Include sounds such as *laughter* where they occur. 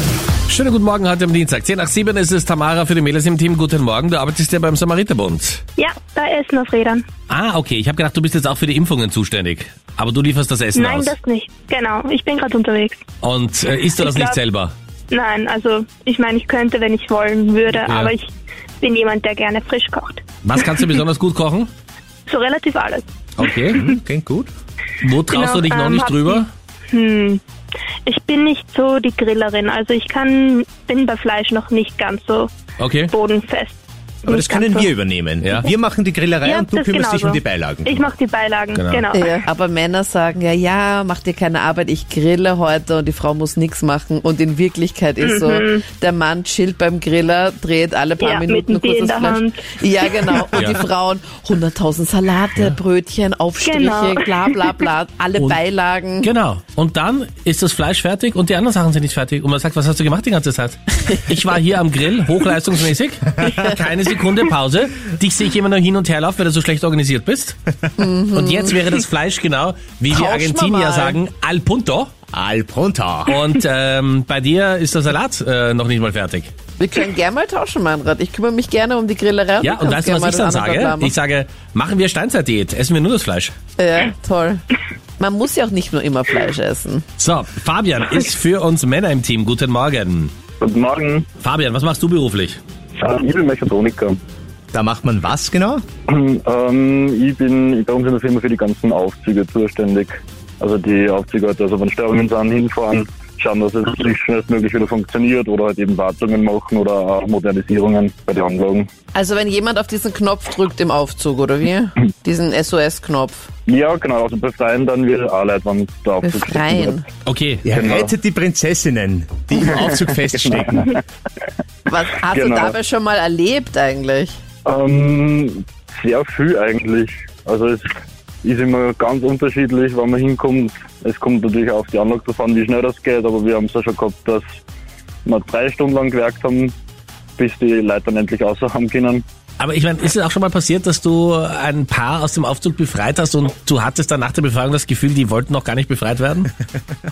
Schönen guten Morgen heute am Dienstag. 10 nach 7 ist es Tamara für die Mädels im Team. Guten Morgen, du arbeitest ja beim Samariterbund. Ja, bei Essen auf Rädern. Ah, okay. Ich habe gedacht, du bist jetzt auch für die Impfungen zuständig. Aber du lieferst das Essen Nein, aus. das nicht. Genau, ich bin gerade unterwegs. Und äh, isst du das Ich nicht glaub- selber? Nein, also ich meine, ich könnte, wenn ich wollen würde, aber ich bin jemand, der gerne frisch kocht. Was kannst du besonders gut kochen? So relativ alles. Okay. *laughs* Klingt gut. Wo traust du dich noch ähm, nicht hab- drüber? Hm. Ich bin nicht so die Grillerin, also ich kann, bin bei Fleisch noch nicht ganz so Okay. bodenfest. Aber das Nicht ganz können so- wir übernehmen. Ja. Wir machen die Grillerei Ja, und du das kümmerst dich genauso. um die Beilagen. Ich mache die Beilagen, Genau. genau. Ja, aber Männer sagen ja, ja, mach dir keine Arbeit, ich grille heute und die Frau muss nichts machen. Und in Wirklichkeit ist so, der Mann chillt beim Griller, dreht alle Mhm. paar Ja, mit Minuten dem kurz Bier in das der Fleisch. Hand. Ja, genau. Und Ja. die Frauen, 100.000 Salate, Brötchen, Aufstriche, Genau. bla bla bla, alle Und- Beilagen. Genau. Und dann ist das Fleisch fertig und die anderen Sachen sind nicht fertig. Und man sagt, was hast du gemacht die ganze Zeit? Ich war hier am Grill, hochleistungsmäßig, keine Sekunde Pause. Dich sehe ich immer nur hin und her laufen, weil du so schlecht organisiert bist. Und jetzt wäre das Fleisch genau, wie Mhm. Tauschen wir wir Argentinier mal. sagen, al punto. Al pronto. Und ähm, bei dir ist der Salat äh, noch nicht mal fertig. Wir können gerne mal tauschen, Meinrad. Ich kümmere mich gerne um die Grillerei. Ja, du und weißt kannst du, gerne was ich mal dann das andere sage? Bla Ich sage, machen wir Steinzeitdiät, essen wir nur das Fleisch. machen. ja, toll. Man muss ja auch nicht nur immer Fleisch essen. So, Fabian ist für uns Männer im Team. Guten Morgen. Guten Morgen, Fabian, was machst du beruflich? äh, ich bin Mechatroniker. Da macht man was genau? Ähm, ich bin bei uns in der Firma für die ganzen Aufzüge zuständig. Also die Aufzüge, halt, also wenn Störungen sind, hinfahren, schauen, dass es sich schnellstmöglich wieder funktioniert oder halt eben Wartungen machen oder auch Modernisierungen bei den Anlagen. Also wenn jemand auf diesen Knopf drückt im Aufzug, oder wie? Diesen SOS-Knopf. Ja, genau, also befreien dann wir alle Leute, wenn der Aufzug Befreien. Okay, Ja, Genau. rettet die Prinzessinnen, *laughs* die im Aufzug feststecken. Genau. Was hast Genau. du dabei schon mal erlebt eigentlich? Ähm, sehr viel eigentlich. Also es ist immer ganz unterschiedlich, wann man hinkommt. Es kommt natürlich auf die Anlage drauf an, wie schnell das geht, aber wir haben es ja schon gehabt, dass wir drei Stunden lang gewerkt haben, bis die Leute dann endlich außer haben können. Aber ich meine, ist es auch schon mal passiert, dass du ein Paar aus dem Aufzug befreit hast und du hattest dann nach der Befreiung das Gefühl, die wollten noch gar nicht befreit werden?